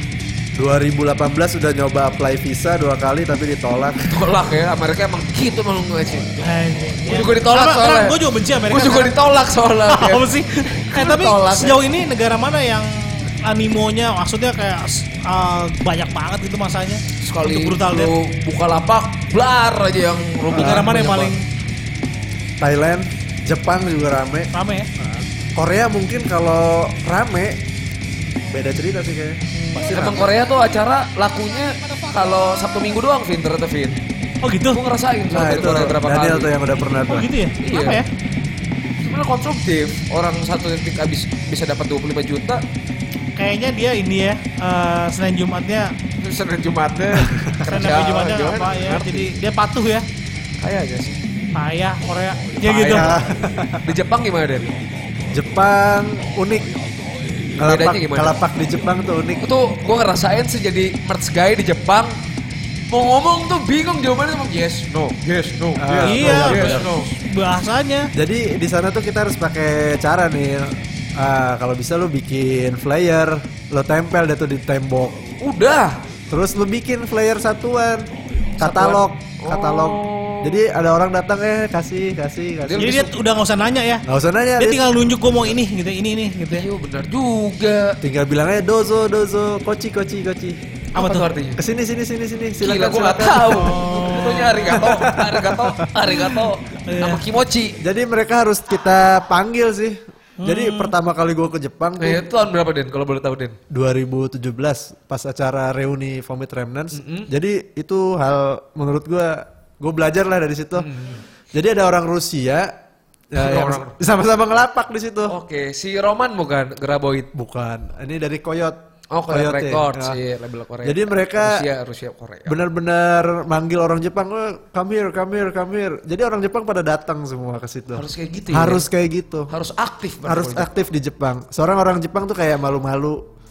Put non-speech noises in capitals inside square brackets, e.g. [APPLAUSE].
2018 udah nyoba apply visa dua kali tapi ditolak Tolak ya. Amerika emang gitu malu gue sih. Iya. Anjing. Gua juga ditolak Sama, soalnya. Gue juga benci Amerika. Gue juga karena- ditolak soalnya. Fir. [LAUGHS] Apa sih? Eh tapi Ditolak. ya. sejauh ini negara mana yang animonya maksudnya kayak uh, banyak banget gitu masanya Sekali untuk brutal death. lu buka lapak, blar aja yang rubuh. Negara mana yang paling Thailand Jepang juga rame rame ya? Korea mungkin kalau rame beda cerita sih kayaknya pasti Emang rame. Korea tuh acara lakunya kalau Sabtu Minggu doang, Vin, ternyata Vin. Oh gitu. Gue ngerasain soalnya nah dari itu Korea berapa Daniel kali. tuh yang udah pernah Oh tuh gitu ya? Iya. Apa ya? sebenarnya konstruktif orang satu detik habis bisa dapat 25 juta Kayaknya dia ini ya, eh, Senin Jumatnya terus Senin Jumatnya kerja [LAUGHS] Senin sampai Jumatnya gimana? apa ya? Ngerti. Jadi dia patuh ya. kayaknya sih payah Korea ya gitu Payah. Di Jepang gimana Den? Iya. Jepang unik. Kalapak, Bedanya gimana? kalapak di Jepang tuh unik. Itu gue ngerasain sih jadi merch guy di Jepang Mau ngomong tuh bingung jawabannya mau yes, no, yes, no, Ah, yes, iya no, yes, bah- no. bahasanya Iya, Jadi di sana tuh kita harus pakai cara nih. Ah, kalau bisa lu bikin flyer, lo tempel deh tuh di tembok. Udah, Terus lu bikin flyer satuan, katalog, katalog. Jadi ada orang datang eh kasih, kasih, kasih. Dia jadi dia udah nggak usah nanya ya Gak usah nanya, dia dia tinggal nunjuk gue mau ini gitu ini ini gitu ya iya benar juga. tinggal bilang aja dozo, dozo, koci, koci, koci. apa tuh artinya? Kesini, sini, sini, sini. Gila, Silakan, gue gak silakan. tau. Pokoknya arigato, arigato, arigato. Iya. Sama kimochi. Jadi mereka harus kita panggil sih. Jadi pertama kali gue ke Jepang tuh Eh, itu tahun berapa Den? Kalau boleh tahu Den? 2017 pas acara reuni Vomit Remnants. Jadi itu hal menurut gua gue belajar lah dari situ. Jadi ada orang Rusia ya, yang Orang- Oh. sama-sama ngelapak di situ. Oke, si Roman bukan Graboid. Bukan, ini dari Koyot. Oh, ya? Korea Coyote. Records, Ah. Nah, iya, label Korea. Jadi mereka- Rusia, Rusia, Korea. Benar-benar manggil orang Jepang, "Oh, come here, come here, come here." Jadi orang Jepang pada datang semua ke situ. Harus kayak gitu ya? Harus kayak gitu. Harus aktif. berarti harus kalau gitu. aktif di Jepang. Seorang orang Jepang tuh kayak malu-malu